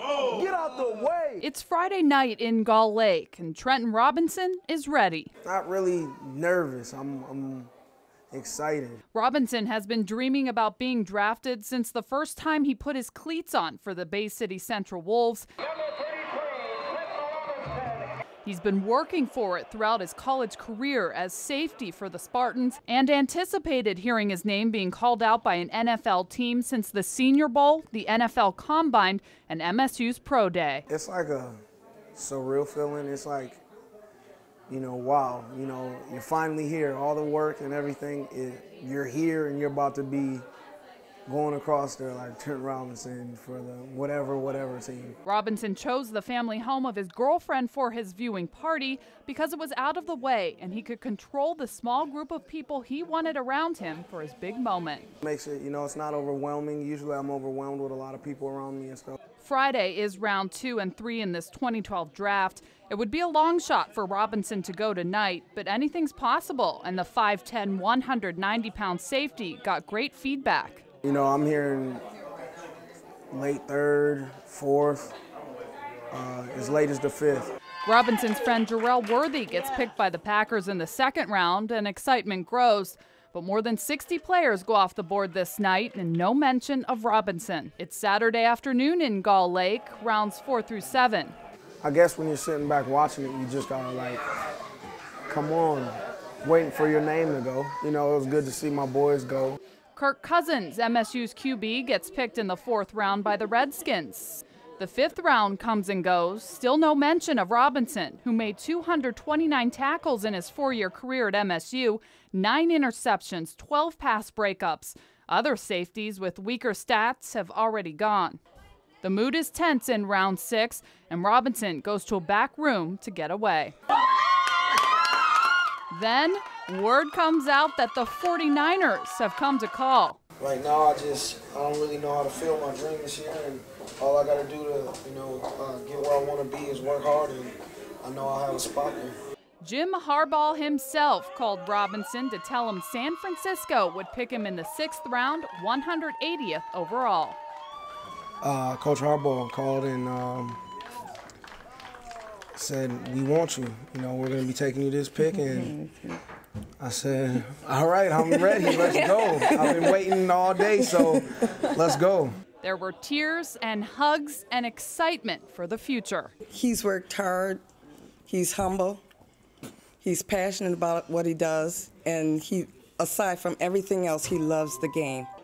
Get out the way! It's Friday night in Gull Lake, and Trenton Robinson is ready. Not really nervous. I'm, I'm excited. Robinson has been dreaming about being drafted since the first time he put his cleats on for the Bay City Central Wolves. He's been working for it throughout his college career as safety for the Spartans and anticipated hearing his name being called out by an NFL team since the Senior Bowl, the NFL Combine, and MSU's Pro Day. It's like a surreal feeling. It's like, you know, wow, you know, you're finally here. All the work and everything, you're here and you're about to be going across there like Trent Robinson for the whatever, whatever team. Robinson chose the family home of his girlfriend for his viewing party because it was out of the way and he could control the small group of people he wanted around him for his big moment. Makes it, you know, it's not overwhelming. Usually I'm overwhelmed with a lot of people around me and stuff. Friday is round two and three in this 2012 draft. It would be a long shot for Robinson to go tonight, but anything's possible, and the 5'10, 190 pound safety got great feedback. You know, I'm hearing late third, fourth, uh, as late as the fifth. Robinson's friend Jerel Worthy gets picked by the Packers in the second round, and excitement grows. But more than 60 players go off the board this night, and no mention of Robinson. It's Saturday afternoon in Gull Lake, rounds four through seven. I guess when you're sitting back watching it, you just gotta like, come on, waiting for your name to go. You know, it was good to see my boys go. Kirk Cousins, MSU's QB, gets picked in the fourth round by the Redskins. The fifth round comes and goes, still no mention of Robinson, who made 229 tackles in his four year career at MSU, nine interceptions, 12 pass breakups. Other safeties with weaker stats have already gone. The mood is tense in round six, and Robinson goes to a back room to get away. Then word comes out that the 49ers have come to call. Right now, I just I don't really know how to feel my dream this year, and all I got to do to you know uh, get where I want to be is work hard, and I know I'll have a spot there. Jim Harbaugh himself called Robinson to tell him San Francisco would pick him in the sixth round, 180th overall. Uh, Coach Harbaugh called and um, said, "We want you. You know, we're going to be taking you this pick." And I said, "All right, I'm ready. Let's go. I've been waiting all day, so let's go." There were tears and hugs and excitement for the future. He's worked hard. He's humble. He's passionate about what he does, and he, aside from everything else, he loves the game.